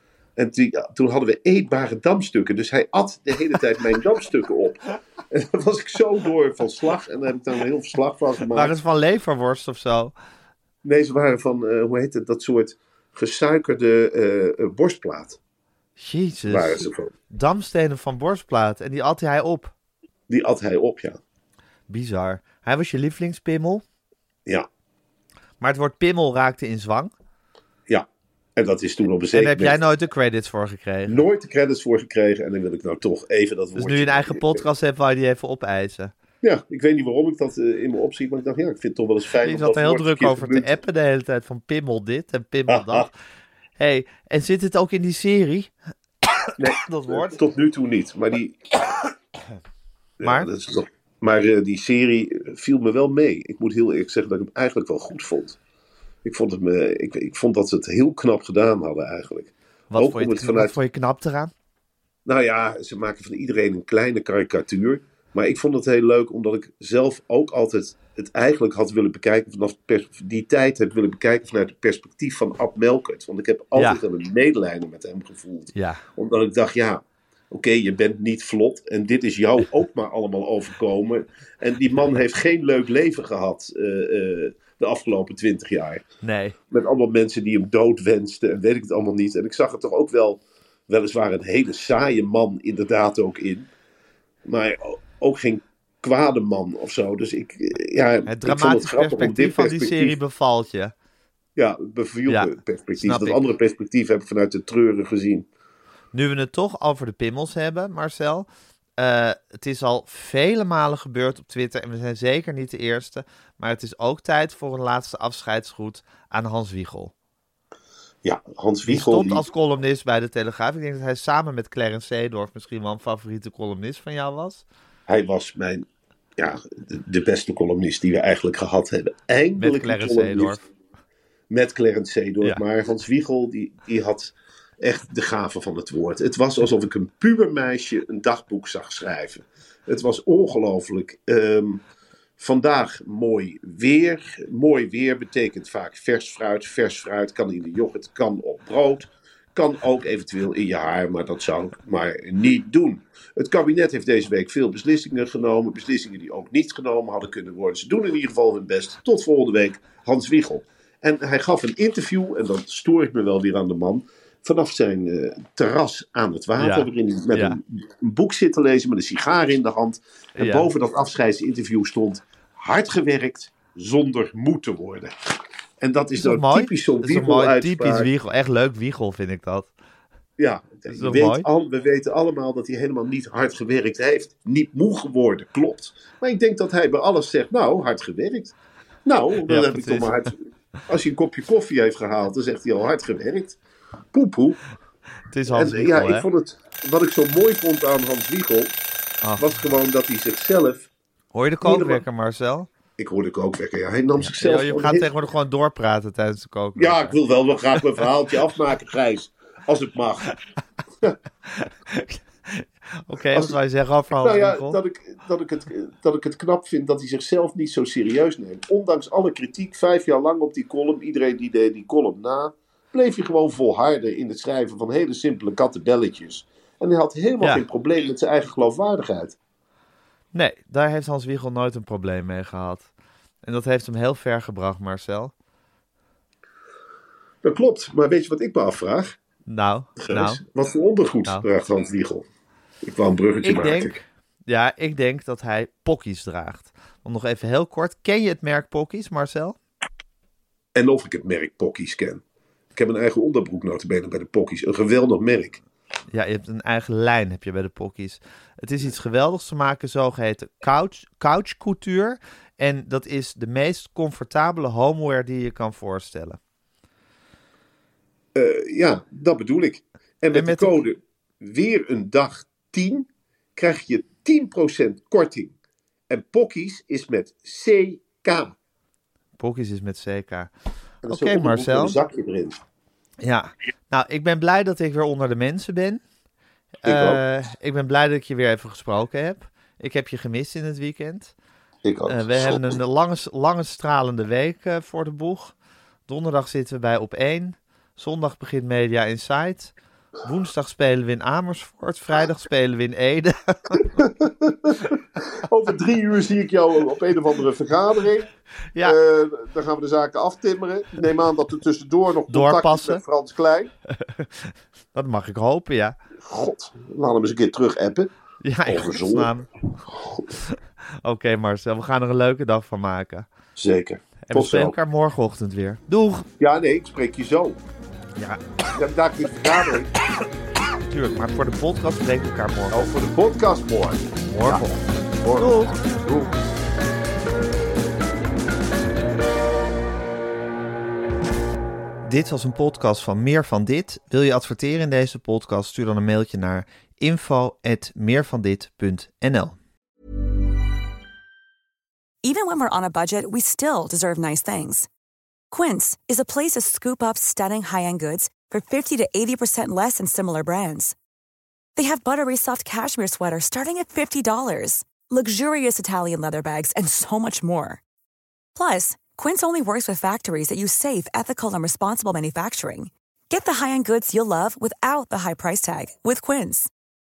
En die- toen hadden we eetbare damstukken. Dus hij at de hele tijd mijn damstukken op. En dan was ik zo door van slag. En daar heb ik dan een heel verslag van gemaakt. waren ze van leverworst of zo? Nee, ze waren van, eh, hoe heet het, dat soort gesuikerde eh, eh, borstplaat. waren Jezus. ze van. Damstenen van borstplaat. En die at hij op. Die at hij op, ja. Bizar. Hij was je lievelingspimmel. Ja, Maar het woord pimmel raakte in zwang. En dat is toen op een En zeker daar heb jij nooit de credits voor gekregen. nooit de credits voor gekregen. En dan wil ik nou toch even dat Dus nu je een eigen podcast hebt, wou je die even opeisen. Ja, ik weet niet waarom ik dat eh, in me opzie. Maar ik dacht, ja, ik vind het toch wel eens fijn Je zat er heel druk over te appen de hele tijd. Van pimmel dit en pimmel dat. hey, en zit het ook in die serie? Nee, Dat woord? Tot nu toe niet. Maar die... Maar? toch... Maar eh, die serie viel me wel mee. Ik moet heel eerlijk zeggen dat ik hem eigenlijk wel goed vond. Ik vond, het me, ik, ik vond dat ze het heel knap gedaan hadden eigenlijk. Wat Ook vond je, het vanuit- vond je knap eraan? Nou ja, ze maken van iedereen een kleine karikatuur. Maar ik vond het heel leuk omdat ik zelf ook altijd het eigenlijk had willen bekijken vanaf die tijd heb willen bekijken vanuit het perspectief van Ab Melkert. Want ik heb altijd Ja. een medelijden met hem gevoeld. Ja, Omdat ik dacht, ja, oké, je bent niet vlot en dit is jou ook maar allemaal overkomen. En die man heeft geen leuk leven gehad eh, eh, de afgelopen twintig jaar. nee. Met allemaal mensen die hem dood wensten en weet ik het allemaal niet. En ik zag er toch ook wel, weliswaar een hele saaie man inderdaad ook in. Maar ook geen kwade man of zo. Dus ik, eh, ja, Het vond dramatisch grappig om perspectief van die perspectief- serie bevalt je. Ja, het beviel Ja, perspectief. Dat ik. andere perspectief heb ik vanuit de treuren gezien. Nu we het toch over de pimmels hebben, Marcel. Eh, het is al vele malen gebeurd op Twitter en we zijn zeker niet de eerste. Maar het is ook tijd voor een laatste afscheidsgroet aan Hans Wiegel. Ja, Hans Wiegel. die- als columnist bij de Telegraaf. Ik denk dat hij samen met Clarence Seedorf misschien wel een favoriete columnist van jou was. Hij was mijn, ja, de, de beste columnist die we eigenlijk gehad hebben. Eindelijk Met Clarence Seedorf. Met Clarence Seedorf. Ja. Maar Hans Wiegel, die, die had echt de gave van het woord. Het was alsof ik een pubermeisje een dagboek zag schrijven. Het was ongelooflijk. Ehm, vandaag mooi weer. Mooi weer betekent vaak vers fruit. Vers fruit kan in de yoghurt, kan op brood. Kan ook eventueel in je haar, maar dat zou ik maar niet doen. Het kabinet heeft deze week veel beslissingen genomen. Beslissingen die ook niet genomen hadden kunnen worden. Ze doen in ieder geval hun best. Tot volgende week, Hans Wiegel. En hij gaf een interview, en dan stoor ik me wel weer aan de man. Vanaf zijn eh, terras aan het water, Ja. waarin hij met Ja. een, een boek zit te lezen met een sigaar in de hand. En Ja. boven dat afscheidsinterview stond: hard gewerkt zonder moe te worden. En dat is, Is dat nou mooi? typisch zo'n een mooi typisch Wiegel. Echt leuk Wiegel vind ik dat. Ja, Is je dat weet mooi? al, we weten allemaal dat hij helemaal niet hard gewerkt heeft. Niet moe geworden, klopt. Maar ik denk dat hij bij alles zegt, nou, hard gewerkt. Nou, dan heb ik toch maar hard... Als hij een kopje koffie heeft gehaald, dan zegt hij al hard gewerkt. Poepoe. Het is En Hans Wiegel, ja, hè? ik vond het... Wat ik zo mooi vond aan Hans Wiegel, Ach. was gewoon dat hij zichzelf... Hoor je de kookwekker, Marcel? Ik hoorde kookwekker, ja. Hij nam zichzelf... Ja, je gewoon gaat tegenwoordig gewoon doorpraten tijdens de kookwekker. Ja, ik wil wel, wel graag mijn verhaaltje afmaken, Gijs. Als het mag. Oké, wat wil je zeggen Hans Nou ja, dat ik, dat, ik het, dat ik het knap vind dat hij zichzelf niet zo serieus neemt. Ondanks alle kritiek, vijf jaar lang op die column, iedereen die deed die column na, bleef hij gewoon volharden in het schrijven van hele simpele kattenbelletjes. En hij had helemaal Ja. geen probleem met zijn eigen geloofwaardigheid. Nee, daar heeft Hans Wiegel nooit een probleem mee gehad. En dat heeft hem heel ver gebracht, Marcel. Dat klopt, maar weet je wat ik me afvraag? Nou, Gijs? nou, Wat voor ondergoed Nou. draagt Hans Wiegel? Ik wou een bruggetje ik maken. denk, ja, ik denk dat hij pokkies draagt. Want nog even heel kort, ken je het merk pokkies, Marcel? En of ik het merk Pockies ken. Ik heb een eigen onderbroek notabene bij de Pockies. Een geweldig merk. Ja, je hebt een eigen lijn heb je bij de pokkies. Het is iets geweldigs. Ze maken zogeheten couch, couch couture. En dat is de meest comfortabele homeware die je kan voorstellen. Eh, ja, dat bedoel ik. En met, met de de- code weer een dag 10 krijg je 10% korting. En Pockies is met CK. Pokkies is met CK. Oké, Marcel. een zakje erin. Ja, nou, ik ben blij dat ik weer onder de mensen ben. Ik Eh, ik ben blij dat ik je weer even gesproken heb. Ik heb je gemist in het weekend. Ik ook. Eh, we hebben een lange, lange stralende week eh, voor de boeg. Donderdag zitten we bij Op 1. Zondag begint Media Insight. Woensdag spelen we in Amersfoort. Vrijdag spelen we in Ede. Over drie uur zie ik jou op een of andere vergadering. ja, Eh, dan gaan we de zaken aftimmeren. Ik neem aan dat er tussendoor nog contact is met Frans Klein. dat mag ik hopen, ja. God, laat hem eens een keer terug appen. Ja, in Overzonde. godsnaam. Oké Marcel, we gaan er een leuke dag van maken. Zeker. En we Tot spreken zo. elkaar morgenochtend weer. Doeg! Ja, nee, ik spreek je zo. Ja, Ja, daar is de vergadering. natuurlijk. Maar voor de podcast spreken we elkaar morgen. Oh, voor de podcast morgen. Morgen. Doeg! Doeg. Dit was een podcast van Meer van Dit. Wil je adverteren in deze podcast? Stuur dan een mailtje naar info.meervandit.nl Even when we're on a budget, we still deserve nice things. Quince is a place to scoop up stunning high-end goods for 50 to 80% less than similar brands. They have buttery soft cashmere sweaters starting at $50, luxurious Italian leather bags, and so much more. Plus, Quince only works with factories that use safe, ethical, and responsible manufacturing. Get the high-end goods you'll love without the high price tag with Quince.